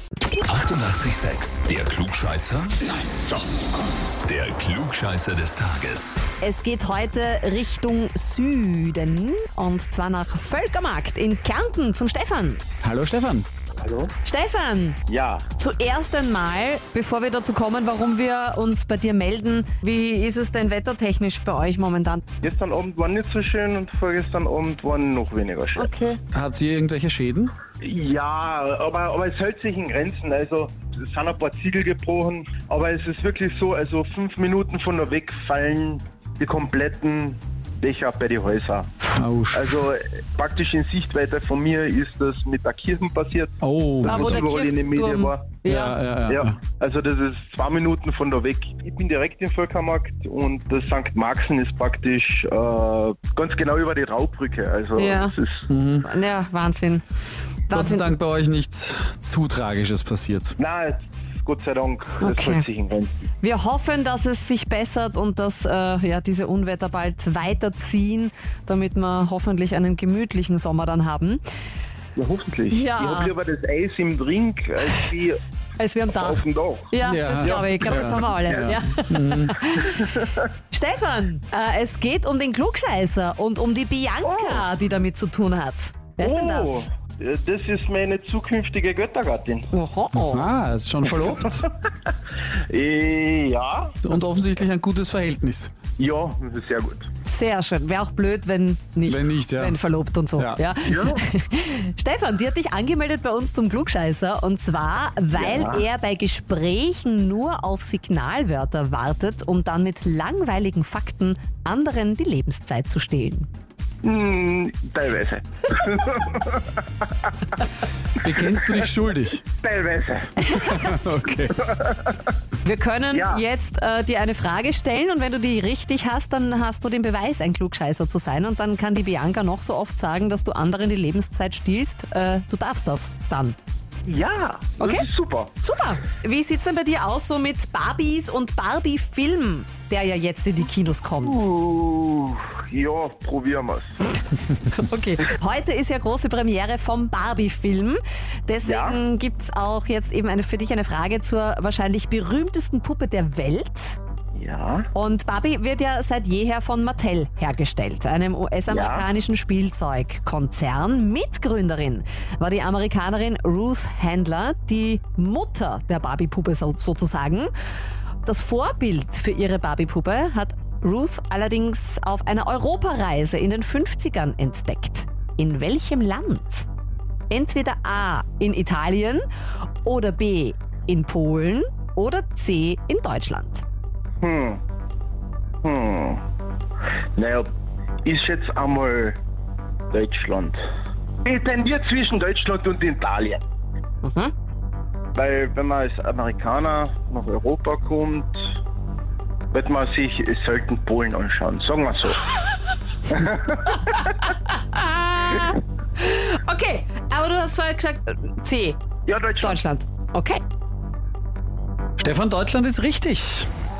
88,6. Der Klugscheißer? Nein, doch. Der Klugscheißer des Tages. Es geht heute Richtung Süden und zwar nach Völkermarkt in Kärnten zum Stefan. Hallo Stefan. Hallo? Stefan, Ja, zuerst einmal, bevor wir dazu kommen, warum wir uns bei dir melden, wie ist es denn wettertechnisch bei euch momentan? gestern Abend war nicht so schön und vorgestern Abend war noch weniger schön. Okay. Hat sie irgendwelche Schäden? Ja, aber, aber es hält sich in Grenzen. Also es sind ein paar Ziegel gebrochen, aber es ist wirklich so, also fünf Minuten von der Weg fallen die kompletten Dächer bei den Häusern. Ausch. Also äh, praktisch in Sichtweite von mir ist das mit der Kirchen passiert. Oh. Ah, wo der Überall in den Medien Kirchturm- war. Ja, ja, ja. Ja, also das ist zwei Minuten von da weg. Ich bin direkt im Völkermarkt und das St. Marxen ist praktisch äh, ganz genau über die Raubrücke. Also Ja. das ist ja. ja Wahnsinn. Gott sei Wahnsinn. Dank bei euch nichts zu Tragisches passiert. nein, Gott sei Dank, das Okay. hält sich in Grenzen. Wir hoffen, dass es sich bessert und dass äh, ja, diese Unwetter bald weiterziehen, damit wir hoffentlich einen gemütlichen Sommer dann haben, Ja, hoffentlich. Ja. Ich habe lieber das Eis im Drink als wie als wir am Dach. auf dem Dach. Ja, Ja. das glaube ich. Ich glaube, das Ja. haben wir alle. Ja. Ja. Stefan, äh, es geht um den Klugscheißer und um die Bianca, die damit zu tun hat. Wer ist denn das? äh, Das ist meine zukünftige Göttergattin. Oho. Ah, ist schon verlobt. Äh, ja, Und offensichtlich ein gutes Verhältnis. ja, das ist sehr gut. Sehr schön. Wäre auch blöd, wenn nicht. Wenn nicht, ja. Wenn verlobt und so. Ja. Ja. Stefan, die hat dich angemeldet bei uns zum Klugscheißer und zwar, weil er bei Gesprächen nur auf Signalwörter wartet, um dann mit langweiligen Fakten anderen die Lebenszeit zu stehlen. Hm, teilweise. Bekennst du dich schuldig? teilweise. Okay. Wir können Ja. jetzt äh, dir eine Frage stellen und wenn du die richtig hast, dann hast du den Beweis, ein Klugscheißer zu sein und dann kann die Bianca noch so oft sagen, dass du anderen die Lebenszeit stiehlst. Äh, du darfst das dann. Ja, Okay. das ist super. Super. Wie sieht's denn bei dir aus so mit Barbies und Barbie-Film, der ja jetzt in die Kinos kommt? Uh, ja, probieren wir's. Okay. Heute ist ja große Premiere vom Barbie-Film. Deswegen Ja. gibt's auch jetzt eben eine, für dich eine Frage zur wahrscheinlich berühmtesten Puppe der Welt. Ja. Und Barbie wird ja seit jeher von Mattel hergestellt, einem US-amerikanischen Spielzeugkonzern. Mitgründerin war die Amerikanerin Ruth Handler, die Mutter der Barbie-Puppe so- sozusagen. Das Vorbild für ihre Barbie-Puppe hat Ruth allerdings auf einer Europareise in den 50ern entdeckt. In welchem Land? Entweder A in Italien oder B in Polen oder C in Deutschland. Hm. Hm. Naja, ist jetzt einmal Deutschland. Ich tendiere zwischen Deutschland und Italien. Mhm. Weil wenn man als Amerikaner nach Europa kommt, wird man sich es sollten Polen anschauen. Sagen wir so. Okay, aber du hast vorher gesagt äh, C, Ja, Deutschland. Deutschland. Okay. Stefan, Deutschland ist richtig.